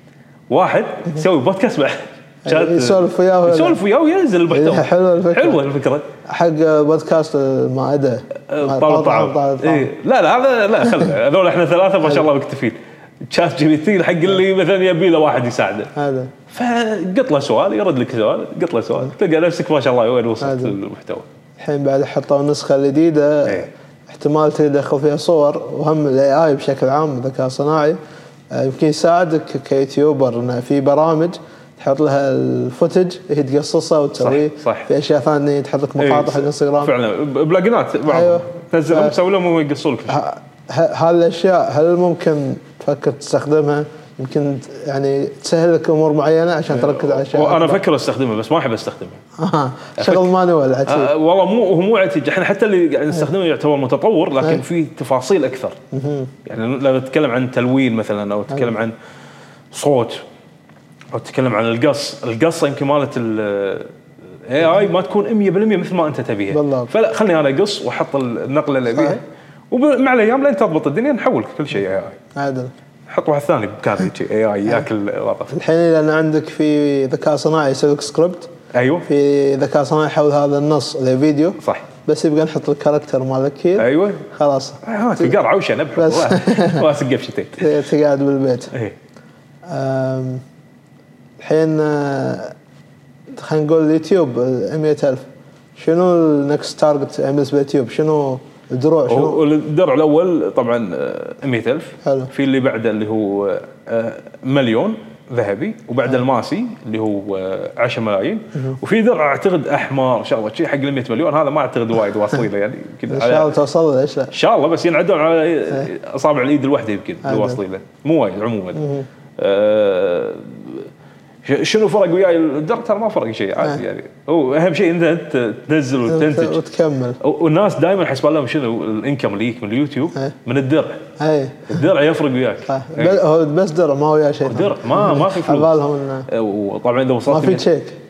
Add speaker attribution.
Speaker 1: واحد يسوي بودكاست مع شات
Speaker 2: إيه. يسولف وياه ولا-
Speaker 1: آه، يسولف وياه وينزل المحتوى
Speaker 2: حلوة الفكرة.
Speaker 1: حلوه الفكره
Speaker 2: حق بودكاست المائده آه،
Speaker 1: طال آه، طعم
Speaker 2: اي
Speaker 1: إيه. لا لا هذا لا خله هذول احنا ثلاثه ما شاء الله مكتفين شات جي بي تي حق اللي مثلا يبي له واحد يساعده
Speaker 2: هذا
Speaker 1: فقط له سؤال يرد لك سؤال قط له سؤال تلقى نفسك ما شاء الله وين وصلت
Speaker 2: عادل.
Speaker 1: المحتوى
Speaker 2: الحين بعد حطوا النسخه الجديده
Speaker 1: إيه.
Speaker 2: احتمال تدخل فيها صور وهم الاي اي بشكل عام الذكاء الصناعي آه، يمكن يساعدك كيوتيوبر انه في برامج تحط لها الفوتج هي تقصصها وتسويه
Speaker 1: صح، صح.
Speaker 2: في اشياء ثانيه تحط لك
Speaker 1: إيه،
Speaker 2: مقاطع حق انستغرام
Speaker 1: فعلا ب- بلاجنات
Speaker 2: أيوة.
Speaker 1: بعضهم تنزلهم
Speaker 2: آه.
Speaker 1: تسوي لهم ويقصوا لك
Speaker 2: ه- ه- هالاشياء هل ممكن تفكر تستخدمها يمكن ت- يعني تسهل لك امور معينه عشان تركز على اشياء
Speaker 1: وانا
Speaker 2: أكبر.
Speaker 1: افكر استخدمه بس ما احب استخدمه
Speaker 2: آه، شغل مانوال عتيب
Speaker 1: آه والله مو هو مو عتيج احنا حتى اللي
Speaker 2: إيه.
Speaker 1: قاعد نستخدمه يعتبر متطور لكن في تفاصيل اكثر يعني لو تتكلم عن تلوين مثلا او تتكلم
Speaker 2: إيه.
Speaker 1: عن صوت او تتكلم عن القص القصه يمكن مالت الاي اي ما تكون 100% مثل ما انت تبيها
Speaker 2: بالضبط.
Speaker 1: فلا خلني انا اقص واحط النقله اللي ابيها
Speaker 2: صح.
Speaker 1: ومع الايام لين تضبط الدنيا نحول كل شيء اي اي
Speaker 2: عادل
Speaker 1: حط واحد ثاني بكاري اي
Speaker 2: إيه.
Speaker 1: اي ياكل الوظف
Speaker 2: الحين لان عندك في ذكاء صناعي يسوي لك سكريبت
Speaker 1: ايوه
Speaker 2: في ذكاء صناعي يحول هذا النص لفيديو
Speaker 1: صح
Speaker 2: بس يبقى نحط الكاركتر مالك هيل
Speaker 1: ايوه
Speaker 2: خلاص
Speaker 1: آه، تلقاه عوشه نبح
Speaker 2: إيه. بس.
Speaker 1: والله. ماسك قفشتين
Speaker 2: تقعد بالبيت
Speaker 1: ايه
Speaker 2: أم، الحين آه، خلينا نقول اليوتيوب ال 100000 شنو النكست تارجت بالنسبه لليوتيوب شنو الدروع شنو
Speaker 1: هو الدرع الاول طبعا آه، 100000
Speaker 2: حلو.
Speaker 1: في اللي بعده اللي هو آه، مليون ذهبي وبعد الماسي اللي هو آه، 10 ملايين وفي درع اعتقد احمر ان شاء الله شيء حق ال 100 مليون هذا ما اعتقد وايد واصلين له يعني يمكن
Speaker 2: ان
Speaker 1: على-
Speaker 2: شاء إيه. الله توصل له ليش لا
Speaker 1: ان شاء الله بس ينعدون على اصابع الايد الواحده يمكن اللي واصلين له مو وايد عموما آه، ش- شنو فرق وياي الدرع ترى ما فرق شيء
Speaker 2: إيه.
Speaker 1: عادي يعني هو اهم شيء إن انت تنزل وتنتج
Speaker 2: وتكمل
Speaker 1: والناس دائما حسبان لهم شنو الانكم اللي يجيك من اليوتيوب
Speaker 2: إيه.
Speaker 1: من الدرع
Speaker 2: اي
Speaker 1: الدرع يفرق وياك
Speaker 2: صح.
Speaker 1: إيه.
Speaker 2: طيب. بل- هو بس درع ما هو وياه شيء
Speaker 1: درع ما ما في فلوس
Speaker 2: عبالهم انه
Speaker 1: إيه، وطبعا اذا وصلت
Speaker 2: ما في
Speaker 1: مية-
Speaker 2: تشيك